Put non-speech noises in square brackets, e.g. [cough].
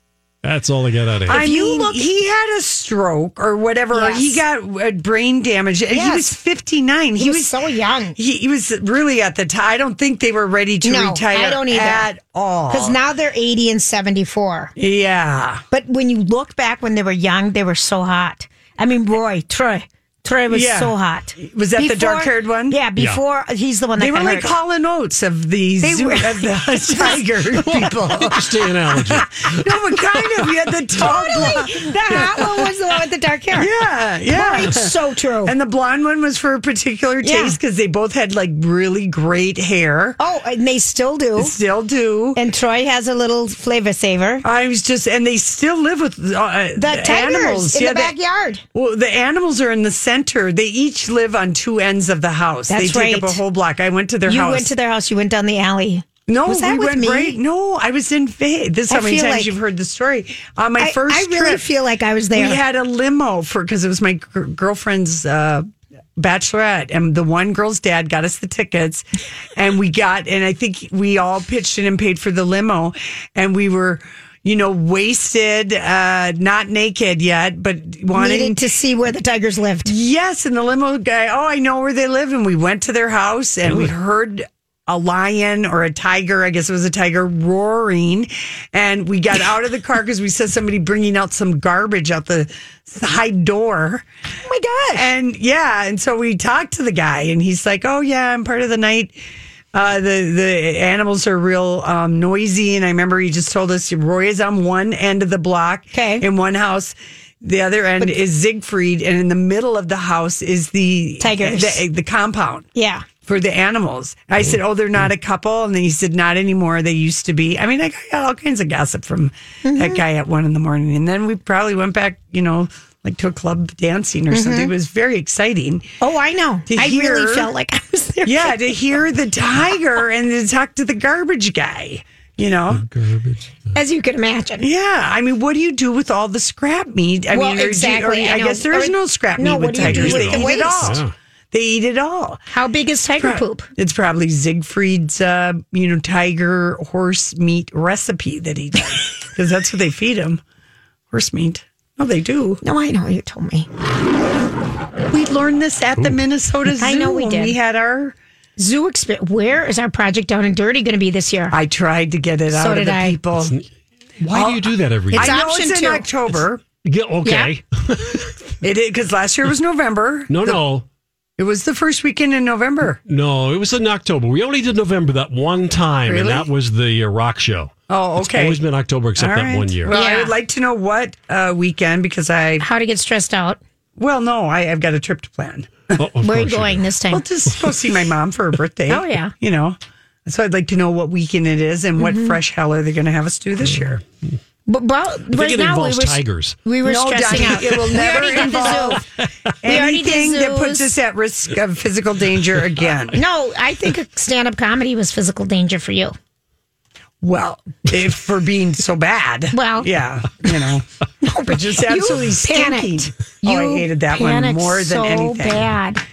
That's all they got out of I here. mean, he had a stroke or whatever. or He got uh, brain damage. And He Yes. was 59. He, was so young. He, he was really at the time. I don't think they were ready to No, retire I don't either. at all. Because now they're eighty and seventy four. Yeah. But when you look back when they were young, they were so hot. I mean, Roy, Troy, Troy was Yeah. so hot. Was that the dark-haired one? Yeah, Yeah. before he's the one that They were got like hurt. Colin Oates of the, They zoo, were- [laughs] of the tiger people. Interesting analogy. [laughs] no, but kind of. You had the tall blonde. Totally. The hot one was the one with the dark hair. Yeah, yeah. [laughs] Roy, it's so true. And the blonde one was for a particular Yeah. taste because they both had like really great hair. Oh, and they still do. Still do. And Troy has a little flavor saver. I was just, and they still live with uh, The tigers animals in Yeah, the they- backyard. well, the animals are in the center. They each live on two ends of the house. they That's take up right. a whole block. I went to their you house. went to their house. You went down the alley. no, was that we with went me? right. No, I was in Vegas. This is I how many feel times like- you've heard the story. On my I, first I really trip, feel like I was there. We had a limo for because it was my gr- girlfriend's uh, bachelorette, and the one girl's dad got us the tickets, and we got and I think we all pitched in and paid for the limo, and we were. you know, wasted, uh, not naked yet, but wanting Needed to see where the tigers lived. Yes, and the limo guy, oh, I know where they live. And we went to their house and we Ooh. heard a lion or a tiger, I guess it was a tiger, roaring. And we got out of the car because we saw somebody bringing out some garbage out the side door. Oh my gosh. And yeah, and so we talked to the guy and he's like, oh, yeah, I'm part of the night. Uh, the the animals are real um, noisy, and I remember he just told us Roy is on one end of the block, okay, in one house. The other end is Siegfried, and in the middle of the house is the Tigers. the, the compound Yeah. for the animals. I said, "Oh, they're not a couple," and then he said, "Not anymore. They used to be." I mean, I got all kinds of gossip from that guy at one in the morning, and then we probably went back, you know, like to a club dancing or something. It was very exciting. Oh, I know. To I hear, really felt like I was there. yeah, to hear the tiger and to talk to the garbage guy. You know, as you can imagine. Yeah, I mean, what do you do with all the scrap meat? I Well, mean, or do you- or exactly, I, I know. guess there is Or- no scrap no, meat with what do you do tigers. with They the eat it all. waste? Yeah. They eat it all. How big is tiger poop? It's probably Siegfried's, uh, you know, tiger horse meat recipe that he does [laughs] because that's what they feed him. Horse meat. Oh, they do. No, I know. You told me. We learned this at the Minnesota Zoo. I know we when did. We had our. Zoo experience. Where is our project down and dirty going to be this year? I tried to get it So out of did the I. people. Why do you do that every year? I know option it's in two. October. Yeah, oh, okay. [laughs] It is because last year was November. No, no. It was the first weekend in November. No, it was in October. We only did November that one time, Really? and that was the uh, rock show. Oh, It's okay. always been October except All that right. one year. Well, I would like to know what uh, weekend because I. How to get stressed out? Well, no, I, I've got a trip to plan. Oh, of Where are you course you going do. this time? I'll just go see my mom for her birthday. [laughs] Oh, yeah. Mm-hmm. You know, so I'd like to know what weekend it is and what fresh hell are they going to have us do this year. But, well, I think right it now we involves were, tigers. we were No, stressing Johnny, out. [laughs] it will we never already did the zoo. We already did Anything that puts zoos. us at risk of [laughs] physical danger again. No, I think stand-up comedy was physical danger for you. Well, if for being so bad. Well. yeah, you know, but just absolutely stinking. panicked. Oh, I You hated that one panicked more than so anything. bad.